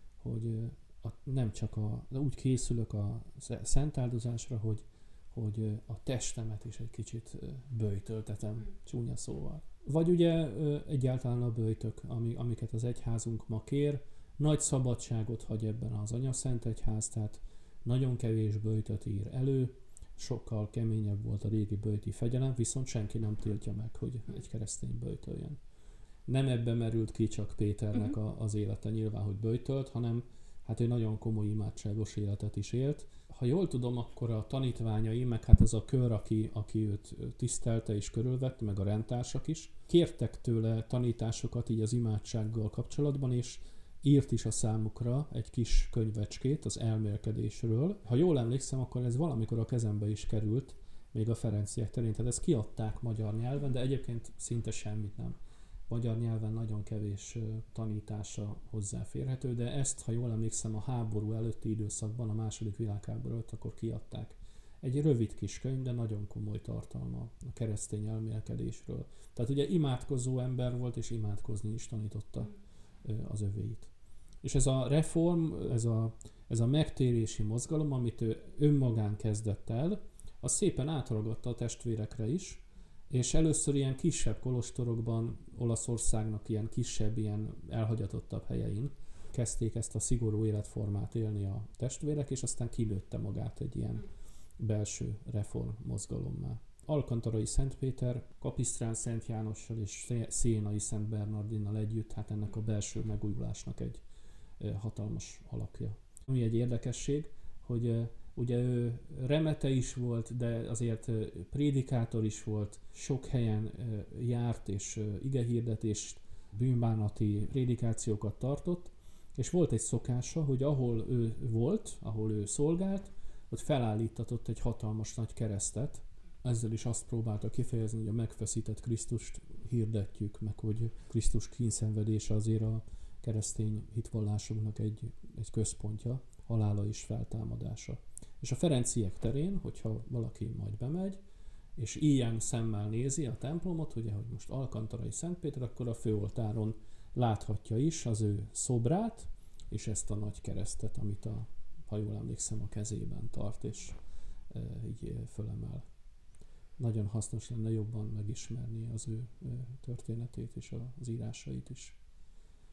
hogy a, nem csak a, úgy készülök a szentáldozásra, hogy, hogy a testemet is egy kicsit bőjtöltetem, csúnya szóval. Vagy ugye egyáltalán a bőjtök, ami, amiket az egyházunk ma kér, nagy szabadságot hagy ebben az anyaszent egyház, tehát nagyon kevés bőjtöt ír elő, sokkal keményebb volt a régi bőjti fegyelem, viszont senki nem tiltja meg, hogy egy keresztény bőjtöljön. Nem ebbe merült ki csak Péternek mhm. a, az élete nyilván, hogy bőjtölt, hanem hát egy nagyon komoly imádságos életet is élt. Ha jól tudom, akkor a tanítványai, meg hát ez a kör, aki, aki őt tisztelte és körülvette, meg a rendtársak is, kértek tőle tanításokat így az imádsággal kapcsolatban, és írt is a számukra egy kis könyvecskét az elmélkedésről. Ha jól emlékszem, akkor ez valamikor a kezembe is került, még a Ferenciek terén, tehát ezt kiadták magyar nyelven, de egyébként szinte semmit nem. Magyar nyelven nagyon kevés tanítása hozzáférhető, de ezt, ha jól emlékszem, a háború előtti időszakban, a második világháború előtt, akkor kiadták. Egy rövid kis könyv, de nagyon komoly tartalma a keresztény elmélkedésről. Tehát ugye imádkozó ember volt, és imádkozni is tanította az övéit. És ez a reform, ez a, ez a megtérési mozgalom, amit ő önmagán kezdett el, az szépen átragatta a testvérekre is, és először ilyen kisebb kolostorokban, Olaszországnak ilyen kisebb, ilyen elhagyatottabb helyein kezdték ezt a szigorú életformát élni a testvérek, és aztán kilőtte magát egy ilyen belső reform mozgalommá. Alkantarai Szent Péter, Kapisztrán Szent Jánossal és Szénai Szent Bernardinnal együtt, hát ennek a belső megújulásnak egy hatalmas alakja. Ami egy érdekesség, hogy Ugye ő remete is volt, de azért prédikátor is volt, sok helyen járt és igehirdetést, bűnbánati prédikációkat tartott, és volt egy szokása, hogy ahol ő volt, ahol ő szolgált, ott felállítatott egy hatalmas nagy keresztet, ezzel is azt próbálta kifejezni, hogy a megfeszített Krisztust hirdetjük, meg hogy Krisztus kínszenvedése azért a keresztény hitvallásunknak egy, egy központja, halála és feltámadása. És a Ferenciek terén, hogyha valaki majd bemegy, és ilyen szemmel nézi a templomot, ugye, hogy most Alkantarai Szent Péter, akkor a főoltáron láthatja is az ő szobrát, és ezt a nagy keresztet, amit a, ha jól emlékszem, a kezében tart, és e, így fölemel. Nagyon hasznos lenne jobban megismerni az ő e, történetét és az írásait is.